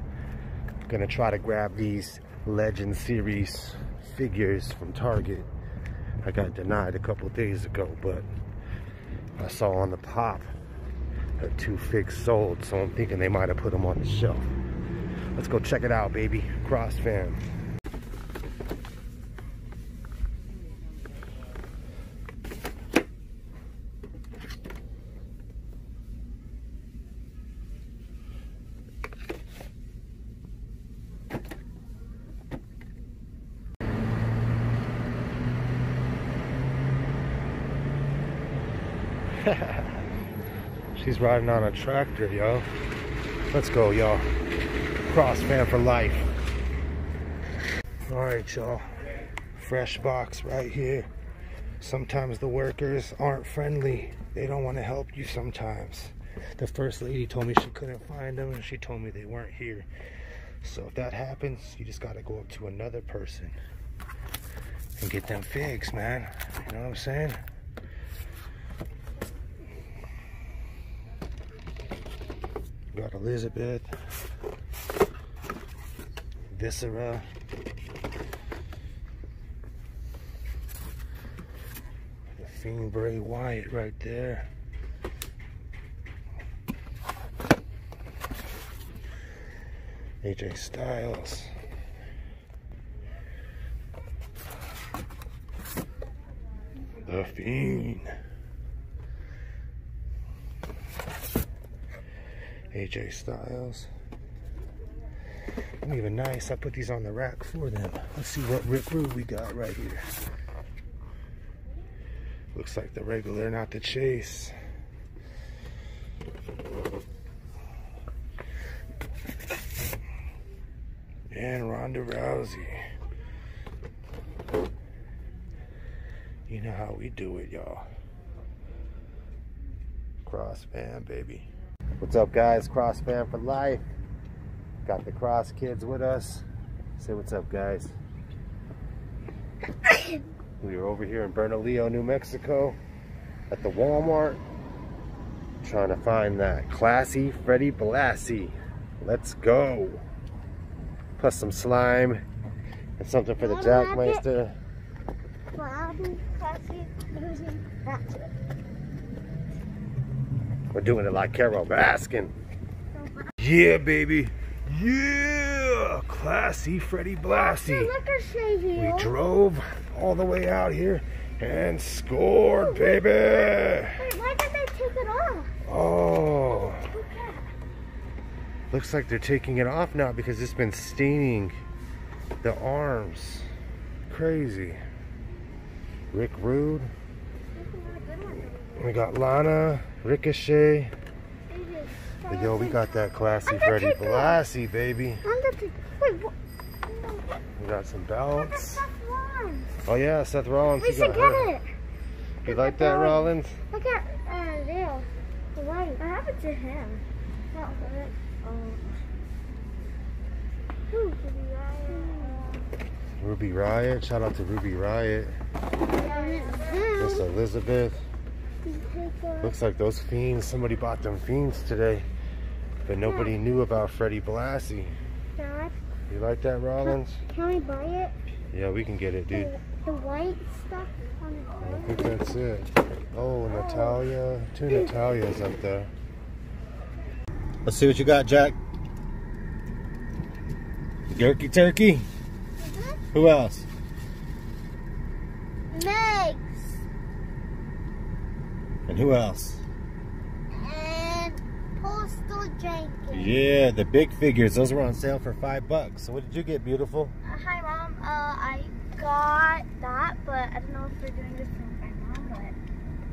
Gonna try to grab these Legend Series figures from Target. I got denied a couple days ago, but I saw on the pop that two figs sold, so I'm thinking they might have put them on the shelf. Let's go check it out, baby. Cross Fam. She's riding on a tractor, yo. Let's go, y'all. Cross Fam for life. All right, y'all. Fresh box right here. Sometimes the workers aren't friendly. They don't want to help you sometimes. The first lady told me she couldn't find them and she told me they weren't here. So if that happens, you just got to go up to another person and get them figs, man. You know what I'm saying? Got Elizabeth, Viscera, the Fiend Bray Wyatt right there. AJ Styles. The Fiend. AJ Styles. Even nice. I put these on the rack for them. Let's see what Rick Rude we got right here. Looks like the regular, not the chase. And Ronda Rousey. You know how we do it, y'all. Cross Fam, baby. What's up, guys? Cross Fam for life. Got the Cross kids with us. Say what's up, guys. we are over here in Bernalillo, New Mexico at the Walmart trying to find that classy Freddie Blassie. Let's go. Plus some slime and something for the Jackmeister. We're doing it like Carole Baskin. Yeah, baby. Yeah! Classy Freddie Blassie. We drove all the way out here and scored, baby. Wait, why did they take it off? Oh. Looks like they're taking it off now because it's been staining the arms. Crazy. Rick Rude. We got Lana, Ricochet. But yo, we got that classy Freddie. Blassie, baby. Undertaker. Wait, what? We got some belts. Oh yeah, Seth Rollins. We should get her. it. You like that, Rollins? Look at uh, there. The white. What happened to him? Not. Oh. Ruby Riott. Shout out to Ruby Riott. Miss Elizabeth. Looks like those fiends, somebody bought them fiends today. But nobody knew about Freddie Blassie. Dad, You like that, Rollins? can we buy it? Yeah, we can get it, dude. The, the white stuff on I think that's it. Oh, oh. Natalya. Two Natalyas up there. Let's see what you got, Jack. Gurky Turkey. Uh-huh. Who else? Legs And who else? and Postal Jenkins. Yeah, the big figures. Those were on sale for five bucks. So what did you get, beautiful? Uh, hi, Mom. Uh, I got that, but I don't know if they're doing this for my mom,